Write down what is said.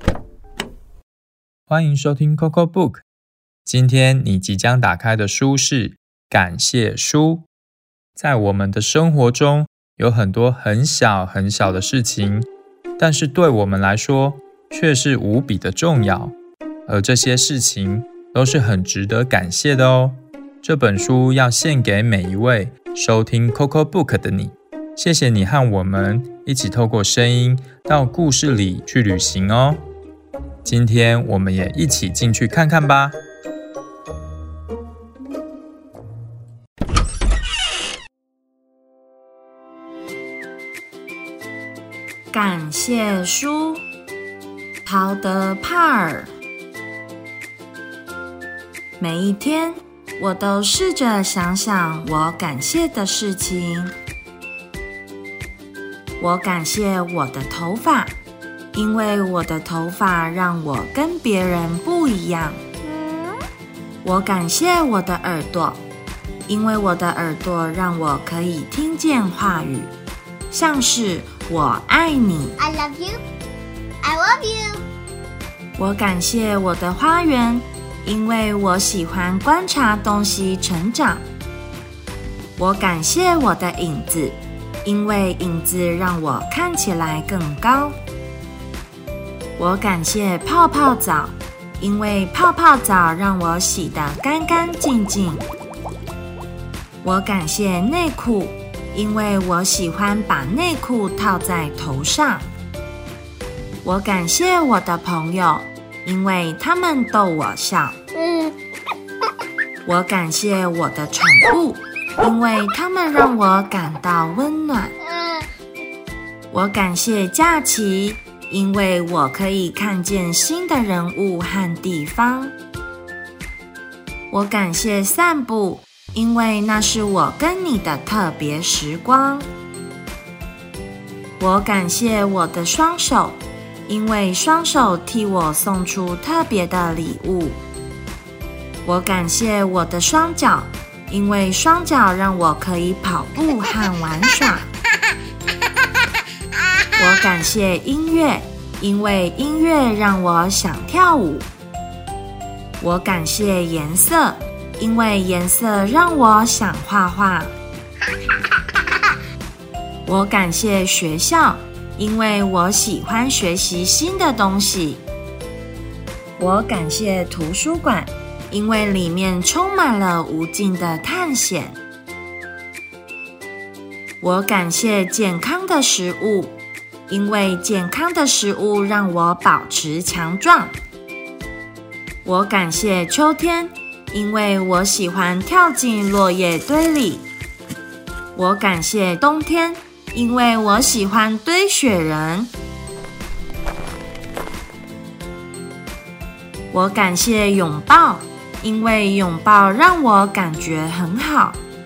欢迎收听 Coco Book。今天你即将打开的书是感谢书。在我们的生活中，有很多很小很小的事情，但是对我们来说却是无比的重要。而这些事情都是很值得感谢的哦。这本书要献给每一位收听 Coco Book 的你，谢谢你和我们一起透过声音到故事里去旅行哦。今天我们也一起进去看看吧。感谢书，好的帕尔。每一天，我都试着想想我感谢的事情。我感谢我的头发，因为我的头发让我跟别人不一样。我感谢我的耳朵，因为我的耳朵让我可以听见话语，像是“我爱你 I love you. I love you. 我感谢我的花园，因为我喜欢观察东西成长。我感谢我的影子，因为影子让我看起来更高。我感谢泡泡澡，因为泡泡澡让我洗得干干净净。我感谢内裤，因为我喜欢把内裤套在头上。我感谢我的朋友，因为他们逗我笑。我感谢我的宠物，因为他们让我感到温暖。我感谢假期，因为我可以看见新的人物和地方。我感谢散步，因为那是我跟你的特别时光。我感谢我的双手，因为双手替我送出特别的礼物。我感谢我的双脚，因为双脚让我可以跑步和玩耍。我感谢音乐，因为音乐让我想跳舞。我感谢颜色，因为颜色让我想画画。我感谢学校，因为我喜欢学习新的东西。我感谢图书馆，因为里面充满了无尽的探险。我感谢健康的食物，因为健康的食物让我保持强壮。我感谢秋天，因为我喜欢跳进落叶堆里。我感谢冬天，因为我喜欢堆雪人。我感谢拥抱，因为拥抱让我感觉很好。